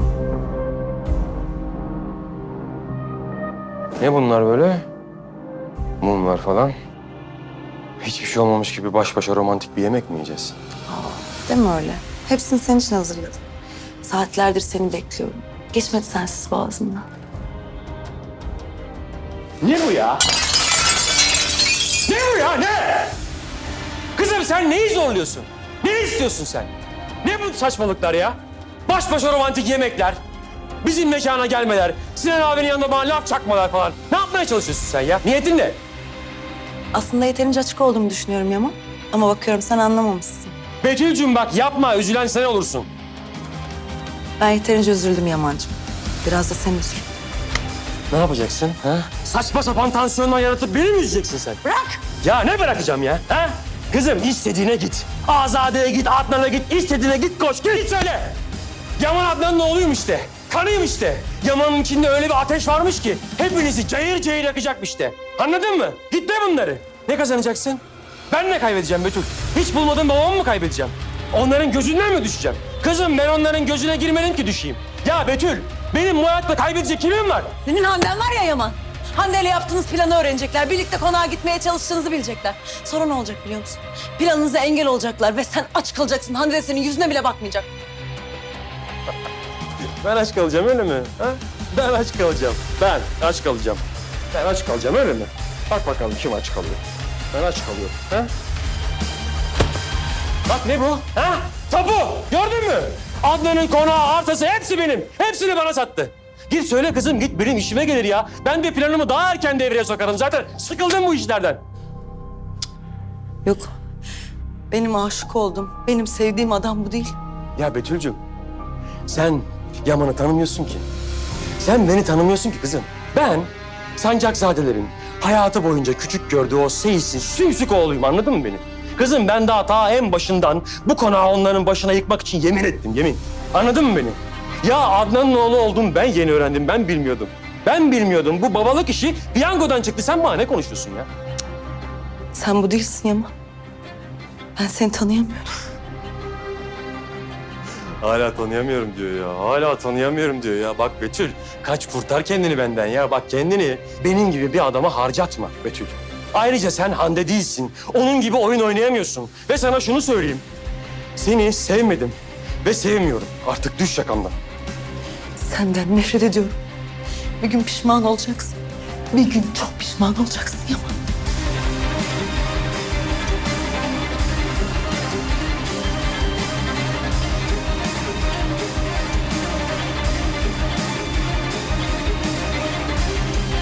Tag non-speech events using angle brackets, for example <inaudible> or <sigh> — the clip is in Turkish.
Ne bunlar böyle? Mumlar falan. Hiçbir şey olmamış gibi baş başa romantik bir yemek mi yiyeceğiz? Değil mi öyle? Hepsini senin için hazırladım. Saatlerdir seni bekliyorum. Geçmedi sensiz boğazımdan. Ne bu ya? Ne bu ya ne? Sen neyi zorluyorsun? Ne istiyorsun sen? Ne bu saçmalıklar ya? Baş başa romantik yemekler. Bizim mekana gelmeler. Sinan abinin yanında bana laf çakmalar falan. Ne yapmaya çalışıyorsun sen ya? Niyetin ne? Aslında yeterince açık olduğumu düşünüyorum Yaman. Ama bakıyorum sen anlamamışsın. Betül'cüm bak yapma. Üzülen sen olursun. Ben yeterince üzüldüm Yaman'cığım. Biraz da sen üzül. Ne yapacaksın? Ha? Saçma sapan tansiyonlar yaratıp beni mi üzeceksin sen? Bırak! Ya ne bırakacağım ya? Ha? Kızım istediğine git. Azade'ye git, Adnan'a git, istediğine git koş. Git söyle. Yaman Adnan'ın oğluyum işte. Kanıyım işte. Yaman'ın içinde öyle bir ateş varmış ki hepinizi cayır cayır yakacakmış işte. Anladın mı? Git de bunları. Ne kazanacaksın? Ben ne kaybedeceğim Betül? Hiç bulmadığım babamı mı kaybedeceğim? Onların gözünden mi düşeceğim? Kızım ben onların gözüne girmedim ki düşeyim. Ya Betül, benim bu hayatta kaybedecek kimim var? Senin Hande'n var ya Yaman. Hande ile yaptığınız planı öğrenecekler. Birlikte konağa gitmeye çalıştığınızı bilecekler. Sonra ne olacak biliyor musun? Planınıza engel olacaklar ve sen aç kalacaksın. Hande de senin yüzüne bile bakmayacak. <laughs> Ben aç kalacağım öyle mi? Ha? Ben aç kalacağım. Ben aç kalacağım. Ben aç kalacağım öyle mi? Bak bakalım kim aç kalıyor. Ben aç kalıyorum. Ha? Bak ne bu? Ha? Tapu! Gördün mü? Adnan'ın konağı, arsası hepsi benim. Hepsini bana sattı. Git söyle kızım git benim işime gelir ya. Ben de planımı daha erken devreye sokarım. Zaten sıkıldım bu işlerden. Yok. Benim aşık oldum. Benim sevdiğim adam bu değil. Ya Betül'cüm sen Yaman'ı tanımıyorsun ki. Sen beni tanımıyorsun ki kızım. Ben Sancakzadelerin hayatı boyunca küçük gördüğü o seyissin sümsük oğluyum anladın mı beni? Kızım ben daha ta en başından bu konağı onların başına yıkmak için yemin ettim yemin. Anladın mı beni? Ya Adnan'ın oğlu oldum ben yeni öğrendim ben bilmiyordum. Ben bilmiyordum bu babalık işi piyangodan çıktı sen bana ne konuşuyorsun ya? Sen bu değilsin Yaman. Ben seni tanıyamıyorum. Hala tanıyamıyorum diyor ya. Hala tanıyamıyorum diyor ya. Bak Betül, kaç kurtar kendini benden ya. Bak kendini benim gibi bir adama harcatma Betül. Ayrıca sen Hande değilsin. Onun gibi oyun oynayamıyorsun. Ve sana şunu söyleyeyim. Seni sevmedim ve sevmiyorum. Artık düş yakamdan. Senden nefret ediyorum. Bir gün pişman olacaksın. Bir gün çok pişman olacaksın Yaman.